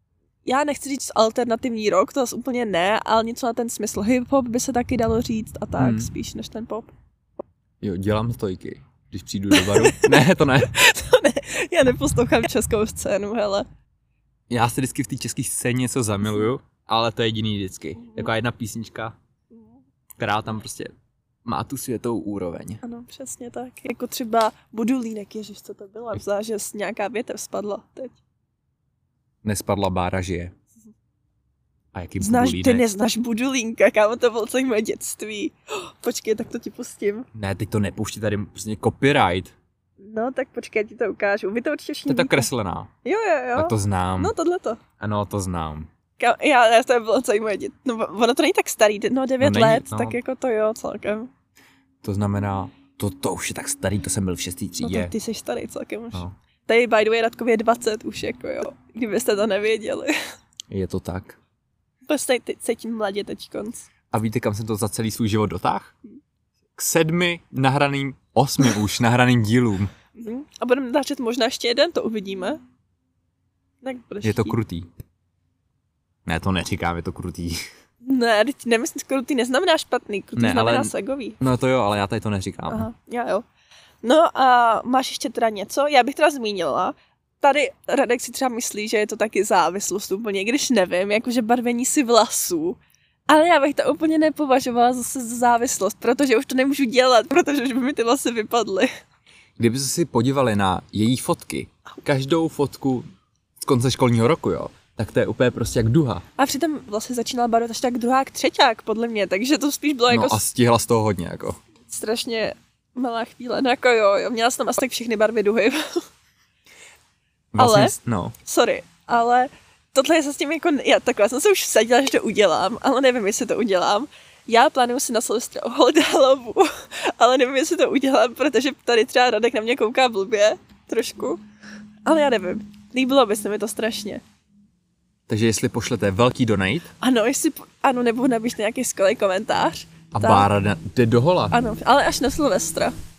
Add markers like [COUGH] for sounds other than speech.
Já nechci říct alternativní rock, to zase úplně ne, ale něco na ten smysl. Hip-hop by se taky dalo říct a tak, Hmm. hmm. spíš než ten pop. Jo, dělám stojky, když přijdu do [LAUGHS] baru. ne, to ne. Já neposlouchám českou scénu, hele. Já si vždycky v té české scéně něco zamiluju, ale to je jediný vždycky. Jako jedna písnička, která tam prostě má tu světovou úroveň. Ano, přesně tak. Jako třeba budu línek, ježiš, co to bylo, vzá, že s- nějaká větev spadla teď. Nespadla bára žije. A jaký Znáš, budulínek. ty neznáš budulínka, kámo, to bylo celé moje dětství. Oh, Počkej, tak to ti pustím. Ne, teď to nepouští tady prostě copyright. No, tak počkej, já ti to ukážu. Vy to určitě To všichni je ta víte. kreslená. Jo, jo, jo. Tak to znám. No, tohle to. Ano, to znám. Já, já, to bylo celé moje dětství. No, ono to není tak starý, no, 9 není, let, no. tak jako to jo, celkem. To znamená, to, to už je tak starý, to jsem byl v šestý No, třídě. tak ty jsi starý celkem už. No, Tady by the way Radkově 20 už, jako jo. Kdybyste to nevěděli. [LAUGHS] je to tak. Prostě teď se tím mladě teď konc. A víte, kam jsem to za celý svůj život dotáhl? K sedmi nahraným, osmi už nahraným dílům. Mhm. A budeme natáčet možná ještě jeden, to uvidíme. Tak budeš Je to chtít. krutý. Ne, to neříkám, je to krutý. Ne, teď nemyslím, krutý neznamená špatný, krutý Ne, ne, znamená ale- ale... segový. No to jo, ale já tady to neříkám. Aha, já jo. No a máš ještě teda něco? Já bych teda zmínila, tady Radek si třeba myslí, že je to taky závislost úplně, i když nevím, jakože barvení si vlasů. Ale já bych to úplně nepovažovala zase za závislost, protože už to nemůžu dělat, protože už by mi ty vlasy vypadly. Kdyby si podívali na její fotky, každou fotku z konce školního roku, jo, tak to je úplně prostě jak duha. A přitom vlasy začínala barvit až tak druhák, třeťák, podle mě, takže to spíš bylo No jako a stihla z toho hodně, jako. strašně malá chvíle. No jako jo, jo, měla jsem tam asi tak všechny barvy duhy. [LAUGHS] Ale- s- No, Sorry, ale tohle je se s tím jako... Já, takhle, já jsem se už vsadila, že to udělám, ale nevím, jestli to udělám. Já plánuju si na Silvestra oholit hlavu, [LAUGHS] ale nevím, jestli to udělám, protože tady třeba Radek na mě kouká blbě trošku. Ale já nevím. Líbilo by se mi to strašně. takže jestli pošlete velký donate Ano, jestli... po- Ano, nebo napište nějaký skvělý komentář. a tak- Bára jde- jde do hola. Ano, ale až na Silvestra.